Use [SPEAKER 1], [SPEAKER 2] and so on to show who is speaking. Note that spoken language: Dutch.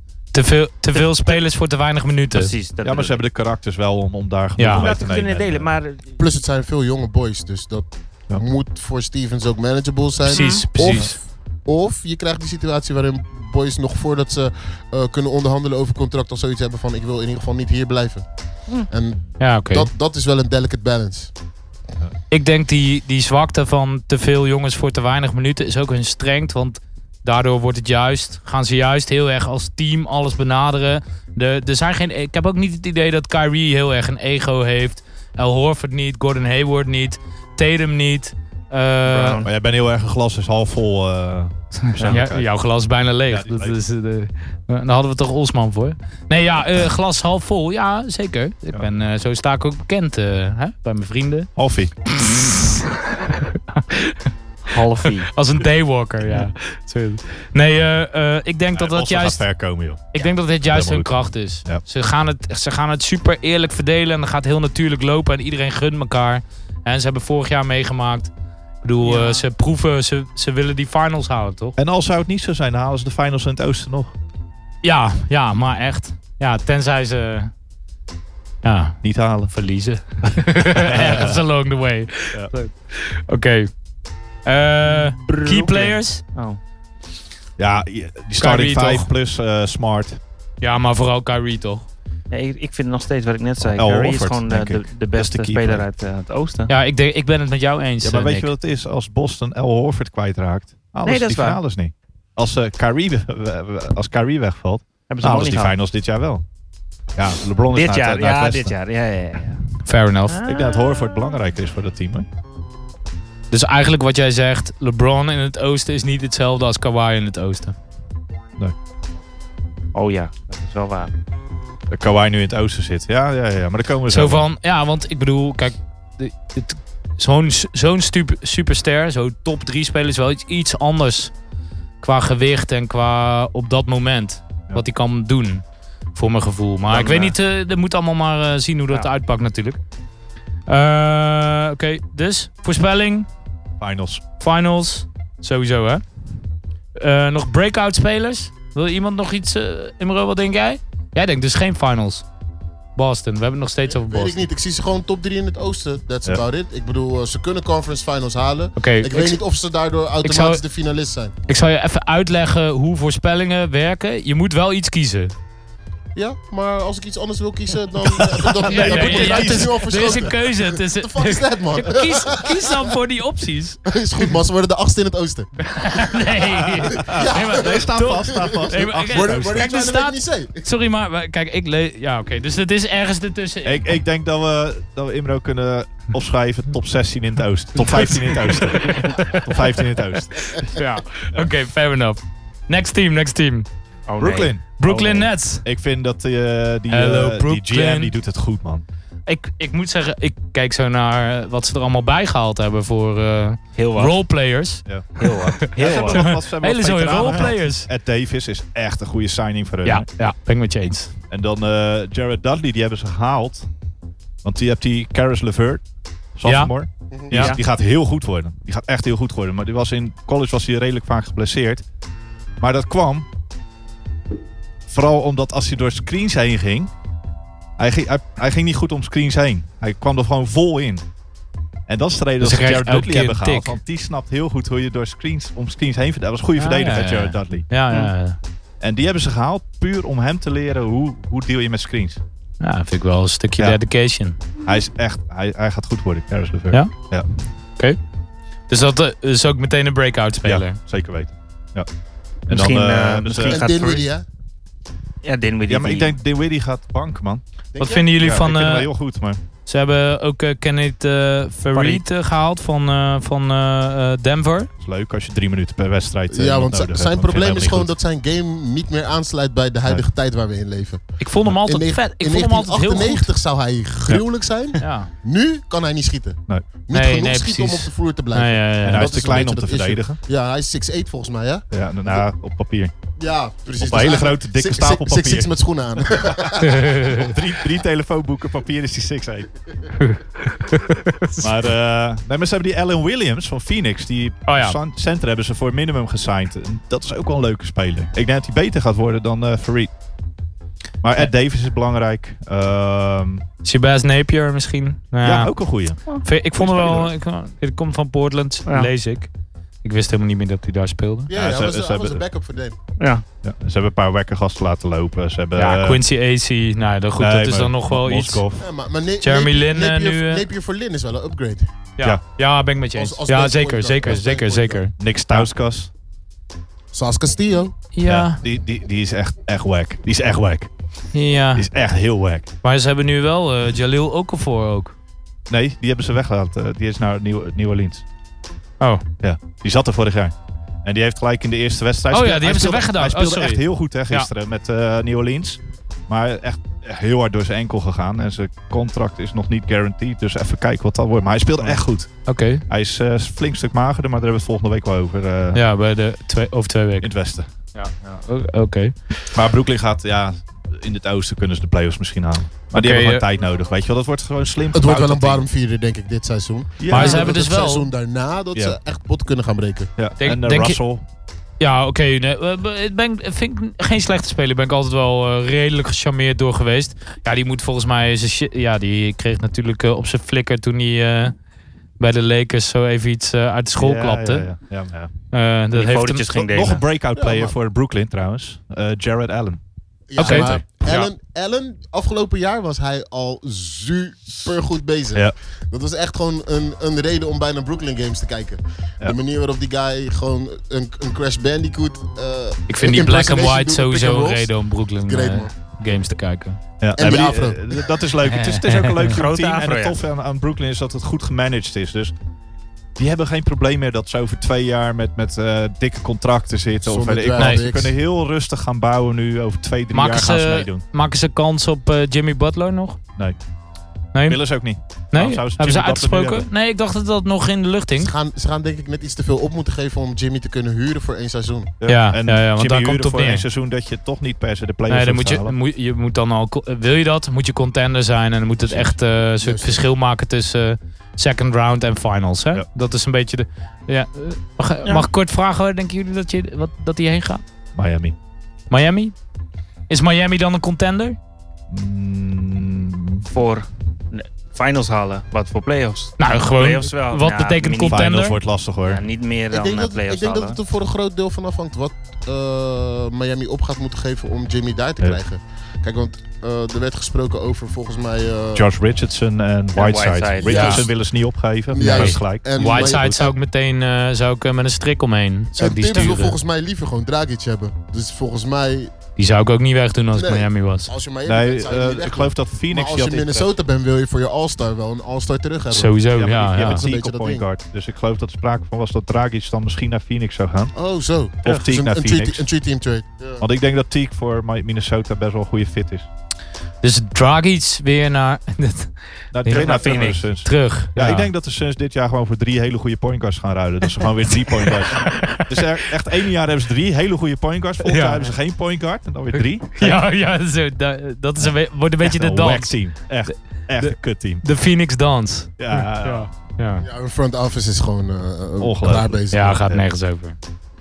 [SPEAKER 1] te, veel, te veel spelers voor te weinig minuten.
[SPEAKER 2] Precies. dat
[SPEAKER 3] Ja, maar ze
[SPEAKER 2] bedoel ik.
[SPEAKER 3] hebben de karakters wel om, om daar
[SPEAKER 1] Ja.
[SPEAKER 3] genoeg
[SPEAKER 1] Om
[SPEAKER 3] mee
[SPEAKER 2] Dat
[SPEAKER 3] te
[SPEAKER 2] te
[SPEAKER 3] nemen.
[SPEAKER 2] kunnen delen, maar...
[SPEAKER 4] Plus het zijn veel jonge boys, dus dat
[SPEAKER 3] Ja.
[SPEAKER 4] moet voor Stevens ook manageable zijn.
[SPEAKER 1] Precies,
[SPEAKER 4] Of-
[SPEAKER 1] precies.
[SPEAKER 4] Of je krijgt die situatie waarin boys nog voordat ze eh, kunnen onderhandelen over contract of zoiets hebben van ik wil in ieder geval niet hier blijven. En
[SPEAKER 1] Ja, oké.
[SPEAKER 4] dat, dat is wel een delicate balance.
[SPEAKER 1] Ik denk die, die zwakte van te veel jongens voor te weinig minuten is ook hun strength. Want daardoor wordt het juist, gaan ze juist heel erg als team alles benaderen. De, er zijn geen, ik heb ook niet het idee dat Kyrie heel erg een ego heeft. Al Horford niet, Gordon Hayward niet, Tatum niet. Eh,
[SPEAKER 2] Brown.
[SPEAKER 3] Maar jij bent heel erg een glas is half vol. eh, persoonlijkheid.
[SPEAKER 1] ja, jouw glas is bijna leeg.
[SPEAKER 3] Ja, die is
[SPEAKER 1] dat
[SPEAKER 3] leeg.
[SPEAKER 1] is, eh, de- daar hadden we toch Osman voor? Nee, ja, eh, glas half vol. Ja, zeker. Ik
[SPEAKER 3] Ja.
[SPEAKER 1] Ben, eh, zo sta ik ook bekend eh, hè, bij mijn vrienden.
[SPEAKER 3] Halfie.
[SPEAKER 2] Half vier.
[SPEAKER 1] Als een daywalker, ja. Sorry. Nee, eh, eh, ik denk dat
[SPEAKER 3] Ja,
[SPEAKER 1] dat
[SPEAKER 3] Boston
[SPEAKER 1] juist...
[SPEAKER 3] gaat ver komen, joh.
[SPEAKER 1] Ik denk dat dit juist hun
[SPEAKER 3] Helemaal
[SPEAKER 1] kracht is.
[SPEAKER 3] Ja.
[SPEAKER 1] Ze, gaan het, ze gaan het super eerlijk verdelen en dan gaat het heel natuurlijk lopen en iedereen gunt elkaar. En ze hebben vorig jaar meegemaakt. Ik bedoel,
[SPEAKER 2] Ja.
[SPEAKER 1] eh, ze proeven, ze, ze willen die finals halen, toch?
[SPEAKER 3] En al zou het niet zo zijn, dan halen ze de finals in het oosten nog.
[SPEAKER 1] Ja, ja, maar echt. Ja, tenzij ze ja,
[SPEAKER 3] Niet halen.
[SPEAKER 1] verliezen. Ergens along the way.
[SPEAKER 3] Ja.
[SPEAKER 1] Oké. Eh, key players.
[SPEAKER 2] Oh.
[SPEAKER 3] Ja, die starting
[SPEAKER 1] Kyrie
[SPEAKER 3] 5
[SPEAKER 1] toch?
[SPEAKER 3] plus eh, Smart.
[SPEAKER 1] Ja, maar vooral Kyrie toch?
[SPEAKER 2] Ja, ik, ik vind nog steeds wat ik net zei.
[SPEAKER 3] Al
[SPEAKER 2] Curry is
[SPEAKER 3] Oh, Horford,
[SPEAKER 2] gewoon eh,
[SPEAKER 3] denk
[SPEAKER 2] de,
[SPEAKER 3] ik.
[SPEAKER 2] de
[SPEAKER 3] Dat is
[SPEAKER 2] beste
[SPEAKER 3] de key
[SPEAKER 2] speler
[SPEAKER 3] player.
[SPEAKER 2] uit eh, het oosten.
[SPEAKER 1] Ja, ik, denk, ik ben het met jou eens.
[SPEAKER 3] Ja, maar
[SPEAKER 1] eh,
[SPEAKER 3] weet
[SPEAKER 1] Nick.
[SPEAKER 3] je wat het is? Als Boston L. Horford kwijtraakt, halen
[SPEAKER 2] Nee,
[SPEAKER 3] ze
[SPEAKER 2] dat
[SPEAKER 3] die
[SPEAKER 2] is waar.
[SPEAKER 3] finals niet. Als, eh Kyrie, we- we- we- als Kyrie wegvalt,
[SPEAKER 2] Hebben ze nog niet
[SPEAKER 3] halen ze Nou, die
[SPEAKER 2] gehad.
[SPEAKER 3] finals dit jaar wel. Ja, LeBron is
[SPEAKER 2] Dit
[SPEAKER 3] naar het-
[SPEAKER 2] jaar,
[SPEAKER 3] naar het
[SPEAKER 2] ja,
[SPEAKER 3] westen.
[SPEAKER 2] dit jaar. Ja, ja, ja. ja.
[SPEAKER 1] Fair enough.
[SPEAKER 3] Ik denk dat
[SPEAKER 2] Ah.
[SPEAKER 3] Horford belangrijker is voor dat team. Hè?
[SPEAKER 1] Dus eigenlijk wat jij zegt, LeBron in het oosten is niet hetzelfde als Kawhi in het oosten.
[SPEAKER 2] Oh ja, dat is wel waar. Oh,
[SPEAKER 3] Dat Kawhi nu in het oosten zit. Ja, ja, ja, maar daar komen we zo.
[SPEAKER 1] Zo
[SPEAKER 3] wel.
[SPEAKER 1] van, ja, want ik bedoel, kijk, de- het- zo'n zo'n stup- superster, zo'n top 3 speler is wel iets, iets anders qua gewicht en qua op dat moment
[SPEAKER 3] Ja.
[SPEAKER 1] wat hij kan doen, voor mijn gevoel. Maar
[SPEAKER 2] Dan,
[SPEAKER 1] ik weet
[SPEAKER 2] eh,
[SPEAKER 1] niet, eh, dat moet allemaal maar eh, zien hoe dat
[SPEAKER 2] Ja.
[SPEAKER 1] uitpakt natuurlijk. Eh, Oké, dus voorspelling,
[SPEAKER 3] Finals.
[SPEAKER 1] finals, sowieso hè. Eh, nog breakout spelers? Wil iemand nog iets, eh Imro, wat denk jij? Jij denkt dus geen finals. Boston, we hebben het nog steeds over
[SPEAKER 4] Weet
[SPEAKER 1] Boston.
[SPEAKER 4] ik niet, ik zie ze gewoon top 3 in het oosten. That's
[SPEAKER 3] Ja.
[SPEAKER 4] about it. Ik bedoel, eh, ze kunnen conference finals halen.
[SPEAKER 1] Oké,
[SPEAKER 4] Ik,
[SPEAKER 1] ik,
[SPEAKER 4] weet niet of ze daardoor automatisch
[SPEAKER 1] zou-
[SPEAKER 4] de finalist zijn.
[SPEAKER 1] ik zal je even uitleggen hoe voorspellingen werken. Je moet wel iets kiezen.
[SPEAKER 4] Ja, maar als ik iets anders wil kiezen, dan... dan, dan
[SPEAKER 1] Nee, nee,
[SPEAKER 4] dan wordt
[SPEAKER 1] nee,
[SPEAKER 4] de
[SPEAKER 1] het
[SPEAKER 4] lijst
[SPEAKER 1] is-
[SPEAKER 4] nu al
[SPEAKER 1] er is een
[SPEAKER 4] verschoten.
[SPEAKER 1] keuze tussen...
[SPEAKER 4] The fuck is that, man?
[SPEAKER 1] Kies, kies dan voor die opties.
[SPEAKER 4] is goed, man. Ze worden de achtste in het oosten.
[SPEAKER 1] Nee. Nee, maar-
[SPEAKER 3] Nee, staan
[SPEAKER 1] Toch?
[SPEAKER 3] vast, staan vast.
[SPEAKER 1] Nee, maar-
[SPEAKER 3] Achter-
[SPEAKER 4] Worden, worden
[SPEAKER 1] Kijk,
[SPEAKER 4] die
[SPEAKER 1] er
[SPEAKER 4] kleine
[SPEAKER 1] staat-
[SPEAKER 4] weet ik niet
[SPEAKER 1] Sorry, maar maar kijk, ik le- Ja, oké, dus het is ergens ertussen.
[SPEAKER 3] Ik, ik denk dat we, dat we Imro kunnen opschrijven top 16 in het oosten. Top 15 in het oosten. top 15 in het oosten.
[SPEAKER 1] Ja. Oké, fair enough. Next team, next team.
[SPEAKER 2] Oh, nee.
[SPEAKER 3] Brooklyn.
[SPEAKER 1] Brooklyn
[SPEAKER 2] Oh, nee.
[SPEAKER 1] Nets.
[SPEAKER 3] Ik vind dat eh, die, eh,
[SPEAKER 1] Hello,
[SPEAKER 3] die GM
[SPEAKER 1] Brooklyn.
[SPEAKER 3] die doet het goed, man.
[SPEAKER 1] Ik, ik moet zeggen, ik kijk zo naar eh, wat ze er allemaal bij gehaald hebben voor eh
[SPEAKER 2] Heel wat.
[SPEAKER 1] roleplayers.
[SPEAKER 2] Heel wat.
[SPEAKER 3] Ja, ze
[SPEAKER 2] Heel
[SPEAKER 3] hebben
[SPEAKER 2] wat.
[SPEAKER 3] wat- wat- ze hebben
[SPEAKER 1] Hele
[SPEAKER 3] wat
[SPEAKER 1] zooi
[SPEAKER 3] veteranen
[SPEAKER 1] roleplayers.
[SPEAKER 3] Ed Davis is echt een goede signing voor hun.
[SPEAKER 1] Ja, ja, ben ik met je eens.
[SPEAKER 3] En dan eh, Jared Dudley, die hebben ze gehaald. Want die hebt die Caris LeVert, sophomore.
[SPEAKER 4] Mhm.
[SPEAKER 3] Die, is-
[SPEAKER 1] Ja.
[SPEAKER 3] die gaat heel goed worden. Die gaat echt heel goed worden. Maar die was in college was hij redelijk vaak geblesseerd. Maar dat kwam vooral omdat als hij door screens heen ging... Hij ging, hij, hij ging niet goed om screens heen. Hij kwam er gewoon vol in. En dat is de reden
[SPEAKER 1] Dus
[SPEAKER 3] dat ze
[SPEAKER 1] hij krijgt
[SPEAKER 3] Jared Dudley
[SPEAKER 1] elke keer
[SPEAKER 3] hebben
[SPEAKER 1] een
[SPEAKER 3] gehaald.
[SPEAKER 1] tik.
[SPEAKER 3] Want die snapt heel goed hoe je door screens, om screens heen verdedigen. Dat was een goede
[SPEAKER 1] Ah,
[SPEAKER 3] verdediger,
[SPEAKER 1] ja, ja,
[SPEAKER 3] Jared
[SPEAKER 1] ja.
[SPEAKER 3] Dudley.
[SPEAKER 1] Ja, eh, ja, ja.
[SPEAKER 3] En die hebben ze gehaald puur om hem te leren hoe, hoe deal je met screens.
[SPEAKER 1] ja, vind ik wel een stukje
[SPEAKER 3] Ja.
[SPEAKER 1] dedication.
[SPEAKER 3] Hij is echt, hij, hij gaat goed worden, Karis LeVert.
[SPEAKER 1] Ja? Dus dat eh, is ook meteen een breakout speler.
[SPEAKER 3] Ja, zeker weten. Ja. En
[SPEAKER 2] Misschien,
[SPEAKER 3] eh,
[SPEAKER 2] eh,
[SPEAKER 3] met,
[SPEAKER 2] misschien
[SPEAKER 3] eh,
[SPEAKER 2] gaat-
[SPEAKER 4] En Dinwiddie, hè?
[SPEAKER 2] Ja, Dinwiddie.
[SPEAKER 3] ja, maar ik
[SPEAKER 2] die-
[SPEAKER 3] denk Dinwiddie gaat bank, man.
[SPEAKER 1] Wat vinden jullie
[SPEAKER 3] ja, ik
[SPEAKER 1] van...
[SPEAKER 3] vind hem wel
[SPEAKER 1] eh,
[SPEAKER 3] heel goed, maar
[SPEAKER 1] ze hebben ook eh, Kenneth eh Farid
[SPEAKER 2] Farid.
[SPEAKER 1] eh, gehaald van, eh, van eh, eh, Denver.
[SPEAKER 3] het is leuk als je drie minuten per wedstrijd eh,
[SPEAKER 4] Ja,
[SPEAKER 3] iemand
[SPEAKER 4] want zi-
[SPEAKER 3] nodig
[SPEAKER 4] zijn
[SPEAKER 3] hebt, want ik vind
[SPEAKER 4] probleem
[SPEAKER 3] hem
[SPEAKER 4] is gewoon
[SPEAKER 3] niet
[SPEAKER 4] dat zijn game niet meer aansluit bij de huidige tijd waar we in leven.
[SPEAKER 1] Ik vond hem altijd
[SPEAKER 4] in negen-
[SPEAKER 1] vet. Ik
[SPEAKER 4] in
[SPEAKER 1] vond hem altijd heel goed.
[SPEAKER 4] 1998 zou hij gruwelijk zijn.
[SPEAKER 1] Ja.
[SPEAKER 4] Nu kan hij niet schieten.
[SPEAKER 3] Nee.
[SPEAKER 4] Niet
[SPEAKER 1] Nee,
[SPEAKER 4] genoeg
[SPEAKER 1] nee,
[SPEAKER 4] schieten om op
[SPEAKER 1] precies.
[SPEAKER 4] de vloer te blijven.
[SPEAKER 1] Ja, ja,
[SPEAKER 3] goed.
[SPEAKER 1] ja.
[SPEAKER 3] En
[SPEAKER 4] dat
[SPEAKER 3] hij is
[SPEAKER 4] is
[SPEAKER 3] te
[SPEAKER 4] een
[SPEAKER 3] klein
[SPEAKER 4] beetje
[SPEAKER 3] om te
[SPEAKER 4] dat issue.
[SPEAKER 3] verdedigen.
[SPEAKER 4] Ja, hij is 6'8 volgens mij, hè?
[SPEAKER 3] Ja, nou, nou, op papier.
[SPEAKER 4] Ja, precies. Dus
[SPEAKER 3] Op een hele grote, dikke stapel papier.
[SPEAKER 4] 6'6 met schoenen aan.
[SPEAKER 3] Op drie, drie telefoonboeken papier is die 6 1 maar, eh, nee, maar ze hebben die Alan Williams van Phoenix. Die
[SPEAKER 1] Oh ja.
[SPEAKER 3] cent- center hebben ze voor minimum gesigned. En dat is ook wel een leuke speler. Ik denk dat hij beter gaat worden dan eh Farid. Maar Ed Davis is belangrijk. Ehm,
[SPEAKER 1] Shabazz Napier misschien. Nou
[SPEAKER 3] ja.
[SPEAKER 1] Ja,
[SPEAKER 3] ook een goeie.
[SPEAKER 1] Vind- Ik vond hem
[SPEAKER 3] Goeie
[SPEAKER 1] wel... Ik, het komt van Portland,
[SPEAKER 2] Ja.
[SPEAKER 1] lees ik. Ik wist helemaal niet meer dat hij daar speelde.
[SPEAKER 4] Ja,
[SPEAKER 3] Ja,
[SPEAKER 4] ja,
[SPEAKER 3] ze-
[SPEAKER 4] hij was,
[SPEAKER 3] ze
[SPEAKER 4] hij
[SPEAKER 3] hebben-
[SPEAKER 4] was een backup voor Dame.
[SPEAKER 2] Ja.
[SPEAKER 3] Ja, ze hebben een paar wekker gasten laten lopen. Ze hebben,
[SPEAKER 1] ja,
[SPEAKER 3] eh,
[SPEAKER 1] Quincy AC. Nou, ja, dan goed,
[SPEAKER 3] nee,
[SPEAKER 1] dat is
[SPEAKER 3] maar
[SPEAKER 1] dan nog wel iets.
[SPEAKER 3] Moskov.
[SPEAKER 4] Ja, maar, maar Ne-
[SPEAKER 1] Jeremy
[SPEAKER 4] Ne-
[SPEAKER 1] Lin, eh,
[SPEAKER 4] Napier,
[SPEAKER 1] nu, eh,
[SPEAKER 4] Napier voor Lin is wel een upgrade.
[SPEAKER 1] Ja, ja ben ik met je eens.
[SPEAKER 4] Als- als
[SPEAKER 1] ja,
[SPEAKER 4] backup
[SPEAKER 1] zeker,
[SPEAKER 4] point
[SPEAKER 1] zeker,
[SPEAKER 4] guard.
[SPEAKER 1] zeker,
[SPEAKER 4] Als
[SPEAKER 1] zeker.
[SPEAKER 3] Nick Stauskas.
[SPEAKER 4] Sas Castillo.
[SPEAKER 1] Ja,
[SPEAKER 3] die, die, die is echt, echt wack. Die is echt wack.
[SPEAKER 1] ja.
[SPEAKER 3] Die
[SPEAKER 1] Ah.
[SPEAKER 3] is echt heel wack.
[SPEAKER 1] Maar ze hebben nu wel eh, Jalil Okafor ook.
[SPEAKER 3] Nee, die hebben ze weggelaten. Die is naar Nieuw, New Orleans.
[SPEAKER 1] Oh.
[SPEAKER 3] Ja, die zat er vorig jaar. En die heeft gelijk in de eerste wedstrijd...
[SPEAKER 1] Oh ja,
[SPEAKER 3] speelde-
[SPEAKER 1] die hebben
[SPEAKER 3] hij
[SPEAKER 1] ze weggedaan.
[SPEAKER 3] speelde- Hij
[SPEAKER 1] Oh,
[SPEAKER 3] speelde
[SPEAKER 1] sorry.
[SPEAKER 3] echt heel goed hè, gisteren met eh New Orleans. Maar echt heel hard door zijn enkel gegaan. En zijn contract is nog niet guaranteed. Dus even kijken wat dat wordt. Maar hij speelde echt goed.
[SPEAKER 1] Oké.
[SPEAKER 3] Hij is eh, flink stuk magerder, maar daar hebben we het volgende week wel over. eh,
[SPEAKER 1] Ja, bij de twee, over twee
[SPEAKER 3] In
[SPEAKER 1] weken.
[SPEAKER 3] het westen.
[SPEAKER 1] Ja, oké.
[SPEAKER 3] Maar Brooklyn gaat, ja, in het oosten kunnen ze de playoffs misschien halen. Maar
[SPEAKER 1] Oké,
[SPEAKER 3] die hebben
[SPEAKER 1] eh,
[SPEAKER 3] gewoon tijd nodig, weet je wel. Dat wordt gewoon slim
[SPEAKER 4] Het wordt
[SPEAKER 3] gebouwd,
[SPEAKER 4] wel een
[SPEAKER 3] dat
[SPEAKER 4] warm vierder, denk ik, dit seizoen.
[SPEAKER 3] team. Ja,
[SPEAKER 1] Maar
[SPEAKER 4] Ik
[SPEAKER 1] ze
[SPEAKER 4] denk dat
[SPEAKER 1] hebben dus
[SPEAKER 4] het
[SPEAKER 1] wel-
[SPEAKER 4] seizoen daarna dat
[SPEAKER 3] Ja.
[SPEAKER 4] ze echt pot kunnen gaan breken.
[SPEAKER 3] ja.
[SPEAKER 1] Denk-
[SPEAKER 3] en eh,
[SPEAKER 1] denk je-
[SPEAKER 3] Russell.
[SPEAKER 1] Ja, oké. nee, eh, eh, ik ben, vind ik geen slechte speler. Ben ik altijd wel eh, redelijk gecharmeerd door geweest. Ja, die moet volgens mij. zijn shi- Ja, die kreeg natuurlijk eh, op zijn flikker toen hij eh, bij de Lakers zo even iets eh, uit de school
[SPEAKER 3] Ja,
[SPEAKER 1] klapte.
[SPEAKER 3] ja, ja. Ja, maar ja.
[SPEAKER 1] Eh, dat
[SPEAKER 2] Die
[SPEAKER 1] heeft hem-
[SPEAKER 2] fotootjes ging
[SPEAKER 3] Nog- Nog
[SPEAKER 2] delen.
[SPEAKER 3] een breakout
[SPEAKER 4] Ja,
[SPEAKER 3] player
[SPEAKER 4] maar-
[SPEAKER 3] voor Brooklyn trouwens. Eh, Jared Allen.
[SPEAKER 4] Ja,
[SPEAKER 1] Oké.
[SPEAKER 4] maar
[SPEAKER 1] Ja.
[SPEAKER 4] Allen, Allen, afgelopen jaar was hij al super goed bezig.
[SPEAKER 3] Ja.
[SPEAKER 4] Dat was echt gewoon een, een reden om bijna Brooklyn Games te kijken.
[SPEAKER 3] Ja.
[SPEAKER 4] De manier waarop die guy gewoon een, een Crash Bandicoot... eh,
[SPEAKER 1] ik vind die black and
[SPEAKER 4] impersonation
[SPEAKER 1] white
[SPEAKER 4] doet op pick and
[SPEAKER 1] sowieso een
[SPEAKER 4] rolls.
[SPEAKER 1] reden om Brooklyn
[SPEAKER 4] Great,
[SPEAKER 1] eh,
[SPEAKER 4] man.
[SPEAKER 1] games te kijken.
[SPEAKER 3] Ja,
[SPEAKER 4] En die
[SPEAKER 3] maar
[SPEAKER 4] afro.
[SPEAKER 3] eh, dat is leuk. Het is, het is ook een leuk team.
[SPEAKER 2] Grote
[SPEAKER 3] en
[SPEAKER 2] afro,
[SPEAKER 3] het
[SPEAKER 2] ja.
[SPEAKER 3] toffe aan, aan Brooklyn is dat het goed gemanaged is. Dus die hebben geen probleem meer dat ze over twee jaar met, met eh, dikke contracten zitten. of
[SPEAKER 4] Zonder
[SPEAKER 3] weet ik wat.
[SPEAKER 4] draft
[SPEAKER 3] Ze
[SPEAKER 4] picks.
[SPEAKER 3] kunnen heel rustig gaan bouwen nu. Over twee, drie
[SPEAKER 1] Maken
[SPEAKER 3] jaar gaan ze
[SPEAKER 1] ze,
[SPEAKER 3] meedoen.
[SPEAKER 1] maken ze kans op eh, Jimmy Butler nog?
[SPEAKER 3] Nee.
[SPEAKER 1] Nee?
[SPEAKER 3] Willen ze ook niet.
[SPEAKER 1] nee?
[SPEAKER 3] waarom Nou, zouden ze
[SPEAKER 1] Hebben ze
[SPEAKER 3] Jimmy Butler nu
[SPEAKER 1] uitgesproken? Nee, ik dacht dat dat nog in de lucht
[SPEAKER 4] Ze
[SPEAKER 1] hing.
[SPEAKER 4] gaan, ze gaan denk ik net iets te veel op moeten geven om Jimmy te kunnen huren voor één seizoen.
[SPEAKER 1] Ja,
[SPEAKER 3] en
[SPEAKER 1] ja, ja, want
[SPEAKER 3] Jimmy
[SPEAKER 1] daar komt
[SPEAKER 3] Huren
[SPEAKER 1] het op
[SPEAKER 3] voor
[SPEAKER 1] neer.
[SPEAKER 3] een seizoen dat je toch niet per se de play-offs
[SPEAKER 1] Nee, dan
[SPEAKER 3] hoeft
[SPEAKER 1] moet
[SPEAKER 3] te
[SPEAKER 1] je,
[SPEAKER 3] halen.
[SPEAKER 1] moet, je moet dan al. eh, Wil je dat? Moet je contender zijn en dan moet het echt eh een soort
[SPEAKER 4] Juist.
[SPEAKER 1] verschil maken tussen eh, second round en finals. Hè?
[SPEAKER 3] Ja.
[SPEAKER 1] Dat is een beetje de. Ja, eh, mag,
[SPEAKER 2] Ja.
[SPEAKER 1] mag ik kort vragen, hoor, denken jullie dat, je, wat, dat die heen gaat?
[SPEAKER 3] Miami.
[SPEAKER 1] Miami? Is Miami dan een contender?
[SPEAKER 3] Mm,
[SPEAKER 2] Voor nee, finals halen. Wat voor playoffs?
[SPEAKER 1] Nou, gewoon,
[SPEAKER 2] Playoffs wel.
[SPEAKER 1] wat
[SPEAKER 2] Ja,
[SPEAKER 1] betekent
[SPEAKER 2] mini-
[SPEAKER 1] content? Contender?
[SPEAKER 3] Mm, finals wordt lastig hoor.
[SPEAKER 2] Ja, niet meer
[SPEAKER 4] ik
[SPEAKER 2] dan
[SPEAKER 4] denk,
[SPEAKER 2] eh,
[SPEAKER 4] dat, het- ik
[SPEAKER 2] playoffs
[SPEAKER 4] denk dat
[SPEAKER 2] halen.
[SPEAKER 4] het er voor een groot deel van afhangt wat eh, Miami op gaat moeten geven om Jimmy daar te
[SPEAKER 3] Ja.
[SPEAKER 4] krijgen. Kijk, want eh, er werd gesproken over volgens mij... eh,
[SPEAKER 3] George Richardson en Whiteside.
[SPEAKER 2] Whiteside,
[SPEAKER 3] Richardson
[SPEAKER 4] ja.
[SPEAKER 3] willen ze niet opgeven.
[SPEAKER 4] Juist.
[SPEAKER 3] Ja, dat is gelijk.
[SPEAKER 4] en
[SPEAKER 1] Whiteside
[SPEAKER 4] Miami-
[SPEAKER 1] zou ik meteen eh, zou ik, eh, met een strik omheen. Zou
[SPEAKER 4] En
[SPEAKER 1] ik die
[SPEAKER 4] Tibbs wil
[SPEAKER 1] sturen.
[SPEAKER 4] volgens mij liever gewoon Dragic hebben. Dus volgens mij,
[SPEAKER 1] Die zou ik ook niet wegdoen als ik
[SPEAKER 4] Nee.
[SPEAKER 1] Miami was.
[SPEAKER 4] als je Miami
[SPEAKER 3] Nee,
[SPEAKER 4] bent, zou je
[SPEAKER 3] eh,
[SPEAKER 4] niet weg
[SPEAKER 3] ik geloof
[SPEAKER 4] doen.
[SPEAKER 3] dat Phoenix...
[SPEAKER 4] Maar
[SPEAKER 3] die
[SPEAKER 4] als
[SPEAKER 3] had
[SPEAKER 4] je Minnesota bent, wil je voor je All-Star wel een All-Star terug hebben.
[SPEAKER 1] Sowieso,
[SPEAKER 3] Ja, maar
[SPEAKER 1] Oh, ja.
[SPEAKER 3] die-
[SPEAKER 1] ja,
[SPEAKER 3] die hebben
[SPEAKER 4] Dat is een
[SPEAKER 3] Teague
[SPEAKER 4] beetje
[SPEAKER 3] op
[SPEAKER 4] dat
[SPEAKER 3] point
[SPEAKER 4] ding.
[SPEAKER 3] guard. Dus ik geloof dat er sprake van was dat Dragic dan misschien naar Phoenix zou gaan.
[SPEAKER 4] Oh, zo.
[SPEAKER 3] Of
[SPEAKER 4] Dus
[SPEAKER 3] Teague
[SPEAKER 4] een,
[SPEAKER 3] naar
[SPEAKER 4] een, three,
[SPEAKER 3] Phoenix.
[SPEAKER 4] een three-team trade. Ja.
[SPEAKER 3] Want ik denk dat Teague voor Mi- Minnesota best wel een goede fit is. Nou,
[SPEAKER 1] Dus Dragic weer naar
[SPEAKER 3] Naar,
[SPEAKER 1] Ja,
[SPEAKER 3] naar
[SPEAKER 2] naar Phoenix.
[SPEAKER 3] Phoenix. Suns.
[SPEAKER 1] terug.
[SPEAKER 3] Ja, ik denk dat de Suns dit jaar gewoon voor drie hele goede point guards gaan ruilen. Dat ze gewoon weer drie point guards. Dus er- echt één jaar hebben ze drie hele goede point guards. Volgend
[SPEAKER 1] Ja.
[SPEAKER 3] jaar hebben ze geen point guard. En dan weer drie.
[SPEAKER 1] Ja, ja zo, da- dat is een, we- wordt een beetje de
[SPEAKER 3] Echt een whack
[SPEAKER 1] dans.
[SPEAKER 3] team. Echt, echt
[SPEAKER 1] de-
[SPEAKER 3] een kut team.
[SPEAKER 1] De Phoenix dans.
[SPEAKER 3] Ja,
[SPEAKER 4] Ja,
[SPEAKER 1] Ja.
[SPEAKER 4] hun front office is gewoon eh, eh
[SPEAKER 3] Ongelooflijk.
[SPEAKER 4] klaar bezig.
[SPEAKER 1] Ja, gaat nergens over.